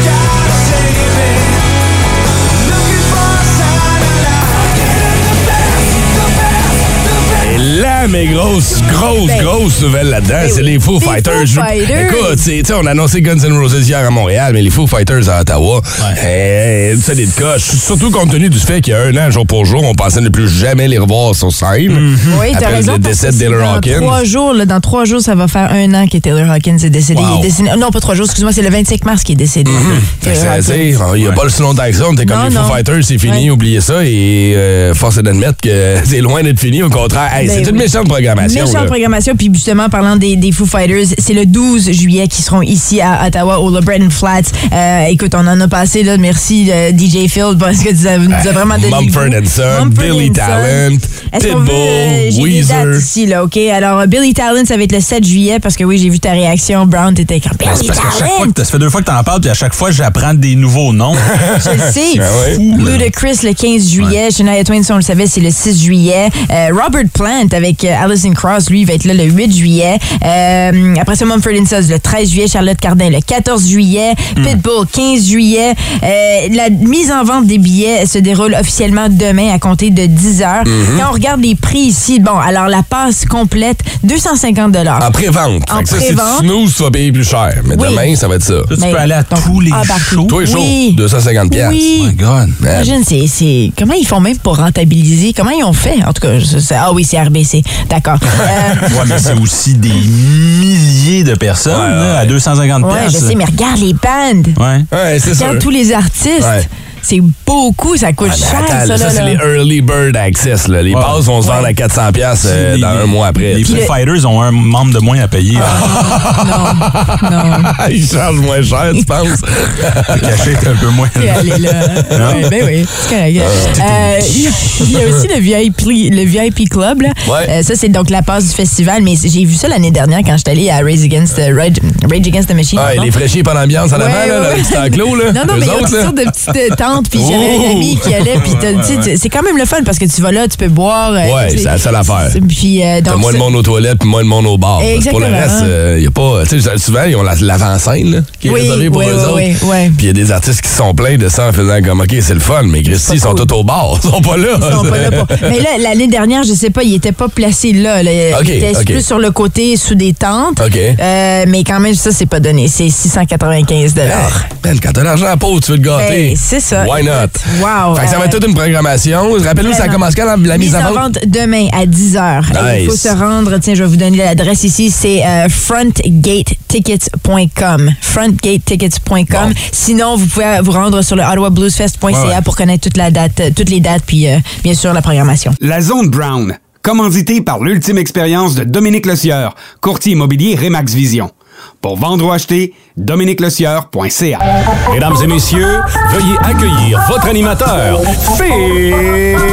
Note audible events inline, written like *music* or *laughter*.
Là-dedans, c'est oui. les Foo Les Fighters. Foo Je- Fighters. Écoute, c'est- on a annoncé Guns N' Roses hier à Montréal, mais les Foo Fighters à Ottawa, eh, une solide coche. Surtout compte tenu du fait qu'il y a un an, jour pour jour, on pensait ne plus jamais les revoir sur scène. Oui, t'as raison. le parce décès que de c'est Taylor dans Hawkins. Trois jours, là, dans trois jours, ça va faire un an que Taylor Hawkins est décédé. Wow. Il est décédé. Non, pas trois jours, excuse-moi, c'est le 25 mars qu'il est décédé. Sais, Hawkins. Il n'y a pas si longtemps que ça, on était comme Non, les Foo non. Fighters, c'est fini, Ouais. oubliez ça. Et euh, force est d'admettre que *laughs* c'est loin d'être fini. Au contraire, Hey, Ben c'est une méchante programmation. Méchante là. programmation. Puis justement, parlant des, des Foo Fighters, c'est le 12 juillet qui seront ici à Ottawa, au LeBron Flats. Euh, écoute, on en a passé, là. Merci, euh, DJ Phil, parce que tu as- nous as vraiment donné. Mumford and Son, Billy. Talent, euh, Pitbull, Weezer. ici, là, OK? Alors, euh, Billy Talent, ça va être le 7 juillet, parce que oui, j'ai vu ta réaction. Brown, t'étais comme Ben, Billy parce qu'à chaque fois Talent! que ça fait deux fois que t'en parles, puis à chaque fois, j'apprends des nouveaux noms. *laughs* Je le sais. *laughs* Ouais? Ludacris le 15 juillet. Shania Twain, si on le savait, c'est le 6 juillet. Euh, Robert Plant avec euh, Alison Cross, lui, va être là le 8 juillet. Euh, après ça, Mumford Sons le 13 juillet. Charlotte Cardin le 14 juillet. Pitbull 15 juillet. Euh, la mise en vente des billets se déroule officiellement demain à compter de 10 heures. Quand on regarde les prix ici, bon, alors la passe complète, 250 En pré-vente. En ça, si pré-vente. tu tu vas payer plus cher. Mais Oui. demain, ça va être ça. Là, tu peux aller à donc, tous les embarquez. shows. Toi et chaud, Oui. 250 piastres. Oui. Oh my God. Imagine, c'est, Comment ils font même pour rentabiliser? Comment ils ont fait? En tout cas, ah oui, c'est RBC. D'accord. Euh, *laughs* Ouais, mais c'est *laughs* aussi des milliers de personnes Ouais, là, ouais. à 250 ouais, je sais, mais regarde les bandes. Ouais. Ouais, c'est ça. Regarde tous les artistes. C'est beaucoup, ça coûte Ah, cher, attends, ça, c'est les early bird access. Là. Les Ouais. passes vont se vendre Ouais. à 400 piastres euh, Les- dans un mois après. Les Foo le- Fighters ont un membre de moins à payer. là. Non, *laughs* Ils chargent moins cher, tu penses? Est un peu moins. allé là. Ouais, ben oui, c'est correct. Euh, Il y a aussi le VIP, le VIP Club. Là. Ouais. Euh, ça, c'est donc la passe du festival. Mais j'ai vu ça l'année dernière quand j'étais allée à Rage Against, the- Rage, Rage Against the Machine. Pardon. les fraîchiers pas d'ambiance en avant, Ouais, là, petit enclos. Là. Non, non, Eux mais il y a toutes sortes de petites euh, tentes tente, puis j'avais un Oh! ami qui allait, puis c'est quand même le fun parce que tu vas là, tu peux boire. euh, Ouais, c'est la seule affaire. Puis, euh, donc, moins de monde aux toilettes puis moins de monde au bar. Pour le reste, il y a pas. Tu sais, souvent, ils ont la- l'avant-scène là, qui est réservée pour eux autres. oui, oui. Puis il y a des artistes qui sont plaints de ça en faisant comme OK, c'est le fun, mais Christy, ils sont tous au bar. Ils sont pas là. Ils sont pas là pour- *laughs* Mais là, l'année dernière, je sais pas, il était pas placé là. là. Ok, il était ok. plus sur le côté, sous des tentes. OK. Euh, mais quand même, ça, c'est pas donné. C'est 695 Ben, quand t'as l'argent à peau, tu veux te gâter. Ben, c'est ça. Why not? Wow. Fait que ça va être Euh, toute une programmation. Rappelle-nous, ça commence quand la, la mise en vente? demain à 10h. Il faut Nice. se rendre, tiens, je vais vous donner l'adresse ici, c'est euh, frontgatetickets.com. Frontgatetickets.com. Bon. Sinon, vous pouvez vous rendre sur le ottawabluesfest.ca Ouais, ouais. pour connaître toute la date, euh, toutes les dates, puis euh, bien sûr la programmation. La Zone Brown, commandité par l'ultime expérience de Dominique Lecieur, courtier immobilier Remax Vision. Pour vendre ou acheter, dominiquelecieur.ca. Mesdames et messieurs, veuillez accueillir votre animateur, Phil